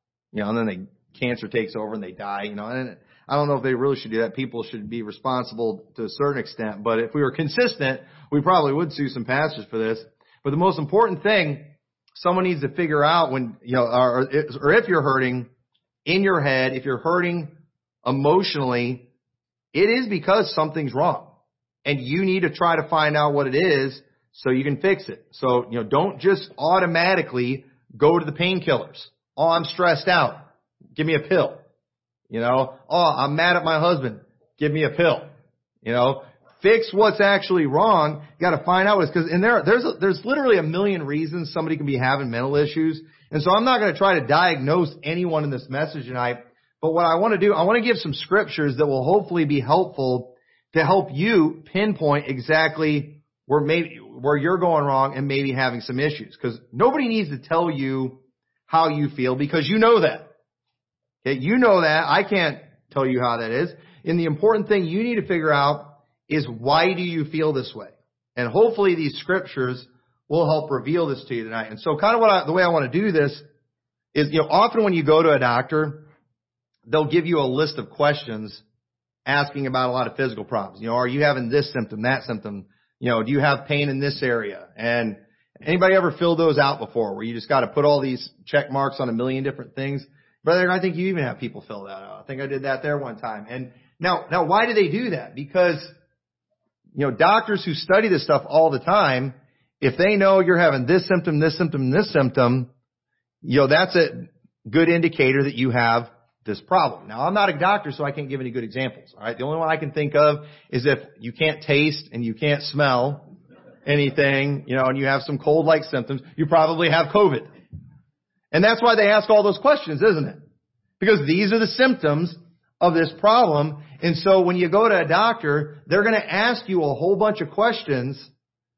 You know, and then the cancer takes over and they die, you know, and I don't know if they really should do that. People should be responsible to a certain extent, but if we were consistent, we probably would sue some pastors for this. But the most important thing someone needs to figure out when, you know, or, or if you're hurting in your head, if you're hurting emotionally, it is because something's wrong. And you need to try to find out what it is so you can fix it. So, you know, don't just automatically go to the painkillers. Oh, I'm stressed out. Give me a pill. You know, oh, I'm mad at my husband. Give me a pill. You know, fix what's actually wrong. You got to find out what's because and there there's a, there's literally a million reasons somebody can be having mental issues. And so I'm not going to try to diagnose anyone in this message tonight. But what I want to do, I want to give some scriptures that will hopefully be helpful to help you pinpoint exactly where maybe where you're going wrong and maybe having some issues. Because nobody needs to tell you how you feel because you know that. Okay, you know that. I can't tell you how that is. And the important thing you need to figure out is why do you feel this way? And hopefully these scriptures will help reveal this to you tonight. And so kind of what I, the way I want to do this is, you know, often when you go to a doctor, they'll give you a list of questions asking about a lot of physical problems. You know, are you having this symptom, that symptom? You know, do you have pain in this area? And anybody ever filled those out before where you just got to put all these check marks on a million different things? Brother, I think you even have people fill that out. I think I did that there one time. And now, now why do they do that? Because, you know, doctors who study this stuff all the time, if they know you're having this symptom, this symptom, this symptom, you know, that's a good indicator that you have this problem. Now, I'm not a doctor, so I can't give any good examples. All right. The only one I can think of is if you can't taste and you can't smell anything, you know, and you have some cold-like symptoms, you probably have COVID. And that's why they ask all those questions, isn't it? Because these are the symptoms of this problem. And so when you go to a doctor, they're going to ask you a whole bunch of questions.